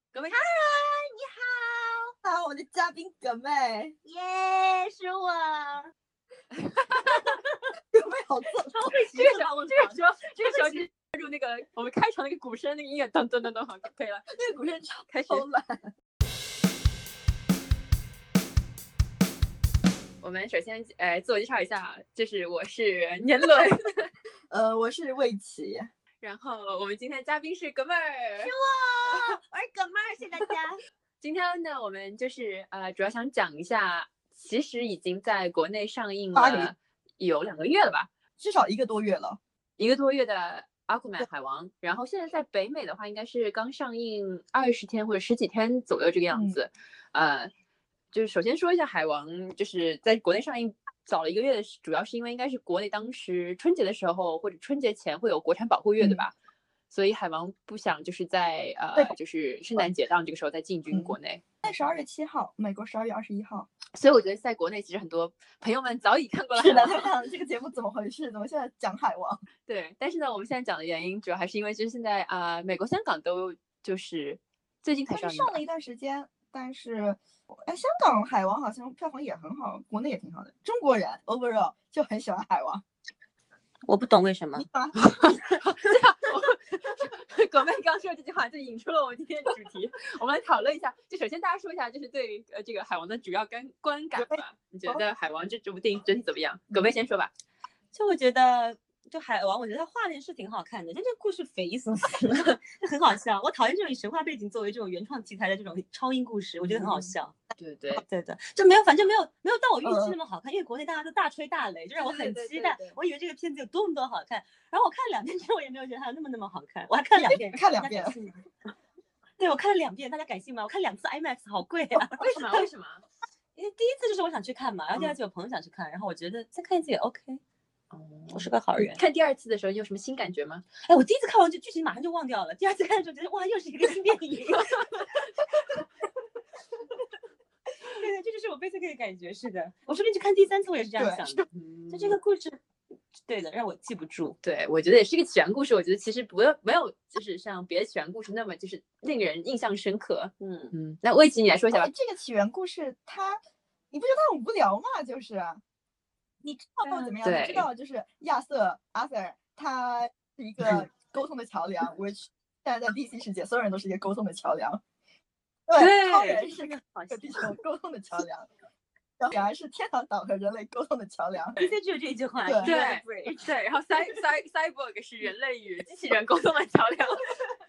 葛妹，你好，好，啊我们的嘉宾葛妹，耶，是我。 葛妹好重，超这个时候，这个时候，这 个时候这就入那个我们开场那个鼓声那个音乐，噔噔噔噔，好，可以了，那个鼓声超开始。懒。我们首先呃自我介绍一下，就是我 是年轮，呃，我是魏琪，然后我们今天嘉宾是哥们儿。 我是葛妹儿，谢谢大家。今天呢，我们就是呃主要想讲一下，其实已经在国内上映八个了有两个月了吧， 至少一个多月了。一个多月的《阿库曼海王》，然后现在在北美的话，应该是刚上映二十天或者十几天左右这个样嗯子。呃，就是首先说一下《海王》，就是在国内上映早了一个月的是，主要是因为应该是国内当时春节的时候或者春节前会有国产保护月，对嗯吧？所以海王不想就是在对嗯呃，就是圣诞节档这个时候再进军国内，在十二月七号，美国十二月二十一 号。所以我觉得在国内其实很多朋友们早已看过了。是的，他看了这个节目怎么回事？怎么现在讲海王？对，但是呢，我们现在讲的原因主要还是因为就是现在啊、呃美国、香港都就是最近才他上们映上吧了一段时间，但是，哎，香港海王好像票房也很好，国内也挺好的。中国人 overall 就很喜欢海王，我不懂为什么你，懂吗？对啊， 我葛妹刚说这句话就引出了我们今天的主题，我们来讨论一下。就首先大家说一下，就是对于呃这个海王的主要观观感葛妹吧。你觉得海王这这部电影整体怎么样？嗯葛妹先说吧。就我觉得，就海王，我觉得他画面是挺好看的，但这个故事匪夷所思， 就很好笑。我讨厌这种以神话背景作为这种原创题材的这种超英故事，我觉得很好嗯笑。对对对的，就没有，反正没有没有到我预嗯期那么好看，因为国内大家都大吹大擂，就让我对很对期对待对，我以为这个片子有多么多么好看。然后我看了两遍之后，我也没有觉得它有那么那么好看，我还看了两遍， 看两大家遍敢信吗？ 对，我看了两遍，大家敢信吗？我看两次 IMAX 好贵啊！为 什么？为什么？因为第一次就是我想去看嘛，然后第二嗯次有朋友想去看，然后我觉得再看一次也 OK，我哦，是个好人。看第二次的时候你有什么新感觉吗？哎，我第一次看完这剧情马上就忘掉了，第二次看的时候觉得哇，又是一个新电影。 对对，这就是我 basically 的感觉，是的。我说不定去看第三次，我也是这样对想是的。嗯就这个故事，对的，让我记不住。对，我觉得也是一个起源故事。我觉得其实不要没有，就是像别的起源故事那么就是令人印象深刻。嗯，嗯，那魏琪你来说一下哎吧。这个起源故事，它你不觉得它很无聊吗？就是你知道嗯怎么样？你对知道就是亚瑟阿 Sir 他是一 个沟通的桥梁，which 现在在 DC 世界，所有人都是一个沟通的桥梁。对，超对人是个好和地球沟通的桥梁，然后显然是天堂岛和人类沟通的桥梁。 ，DC 只有这一句话。对 You are the 对 brave 对，然后 cy cy cyborg 是人类与机器 人沟通的桥梁。